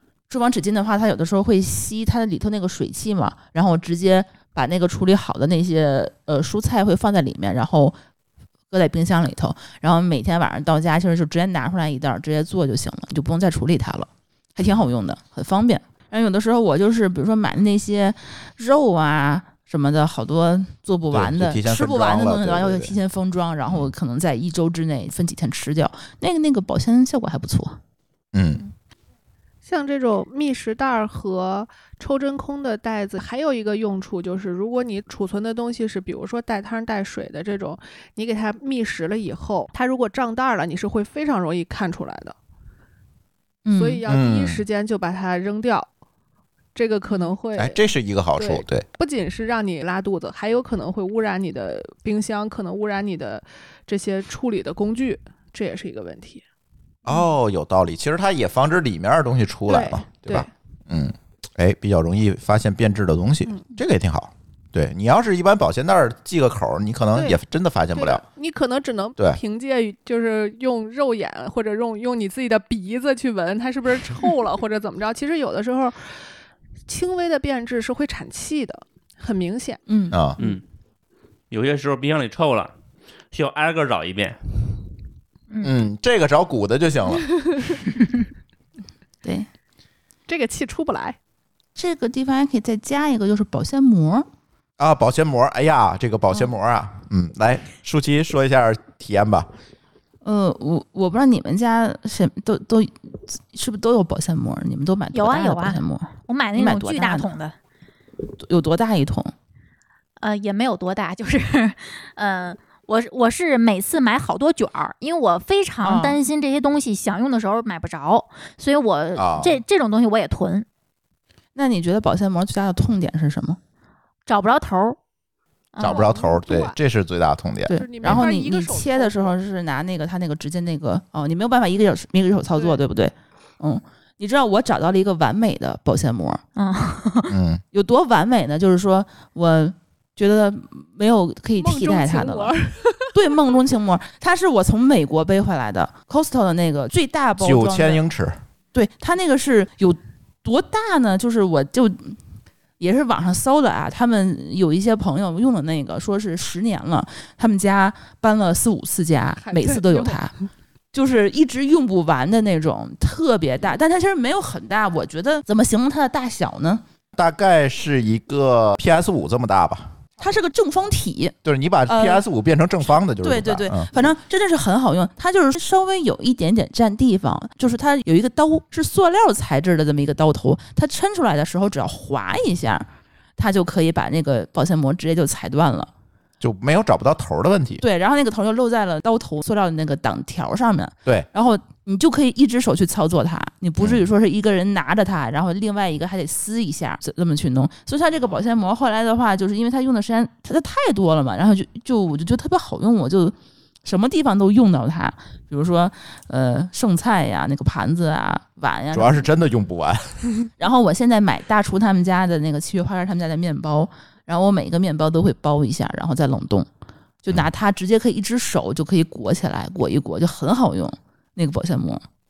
厨房纸巾的话，它有的时候会吸它的里头那个水汽嘛，然后我直接把那个处理好的那些呃蔬菜会放在里面，然后搁在冰箱里头，然后每天晚上到家其实就直接拿出来一袋儿直接做就行了，你就不用再处理它了，还挺好用的，很方便。然后有的时候我就是比如说买的那些肉啊。什么的，好多做不完的对就提、前吃不封装完的了东西，对然后对嗯就对提前封装，然后我可能在一周之内分几天吃掉，那个那个保鲜效果还不错。嗯，像这种密食袋儿和抽真空的袋子，还有一个用处就是，如果你储存的东西是比如说带汤带水的这种，你给它密实了以后，它如果胀袋儿了，你是会非常容易看出来的，嗯，所以要第一嗯时间就把它扔掉。这个可能会哎，这是一个好处，对，不仅是让你拉肚子，还有可能会污染你的冰箱，可能污染你的这些处理的工具，这也是一个问题。哦，有道理。其实它也防止里面的东西出来嘛，对吧？？嗯，哎，比较容易发现变质的东西嗯，这个也挺好。对你要是一般保鲜袋儿系个口儿，你可能对也真的发现对不了的。，你可能只能对凭借于就是用肉眼或者用用你自己的鼻子去闻它是不是臭了或者怎么着。其实有的时候轻微的变质是会产气的，很明显。嗯，啊，嗯，有些时候冰箱里臭了，需要挨个儿找一遍。嗯，这个找鼓的就 行了。对，这个气出不来，这个地方还可以再加一个，就是保鲜膜。啊，保鲜膜，哎呀，这个保鲜膜啊，嗯，来，舒淇说一下体验吧。呃，我我不知道你们家什都都是不是都有保鲜膜？你们都买多有啊大有的啊保鲜膜？我买你买那种多巨大大的桶的，有多大一桶？呃，也没有多大，就是，呃，我是我是每次买好多卷儿，因为我非常哦啊担心这些东西想用的时候买不着，所以我啊这这种东西我也囤，那你觉得保鲜膜最大的痛点是什么？找不着头儿。嗯找不着头儿，对对，这是最大痛点。对就是你，没然后法你一个你手切操的时候是拿那个它那个直接那个哦，你没有办法一个手一个手操作，对不对？嗯，你知道我找到了一个完美的保鲜膜，嗯，嗯，有多完美呢？就是说我觉得没有可以梦替中代它情的了魔。对，梦中情魔，它是我从美国背回来的 Costco 的那个最大包装九的，千英尺，对，它那个是有多大呢？就是我就也是网上搜的啊，他们有一些朋友用的那个，说是十年了，他们家搬了四五次家还，每次都有对它。就是一直用不完的那种，特别大，但它其实没有很大。我觉得怎么形容它的大小呢？大概是一个 PS 五这么大吧，它是个正方体，就是你把呃 PS 五变成正方的，就是对这对么大对嗯，反正真的是很好用。它就是稍微有一点点占地方，就是它有一个刀是塑料材质的这么一个刀头，它抻出来的时候只要划一下，它就可以把那个保鲜膜直接就裁断了。就没有找不到头儿的问题。对，然后那个头就露在了刀头塑料的那个挡条上面。对，嗯然后你就可以一只手去操作它，你不至于说是一个人拿着它，然后另外一个还得撕一下，这这么去弄。所以它这个保鲜膜后来的话，就是因为它用的时间它它太多了嘛，然后就就我就觉得特别好用，我就什么地方都用到它，比如说呃剩菜呀、那个盘子啊、碗呀主。要是真的用不完。然后我现在买大厨他们家的那个七月花园他们家的面包，然后我每个面包都会包一下，然后再冷冻，就拿它直接可以一只手就可以裹起来，裹一裹就很好用。那个保鲜膜，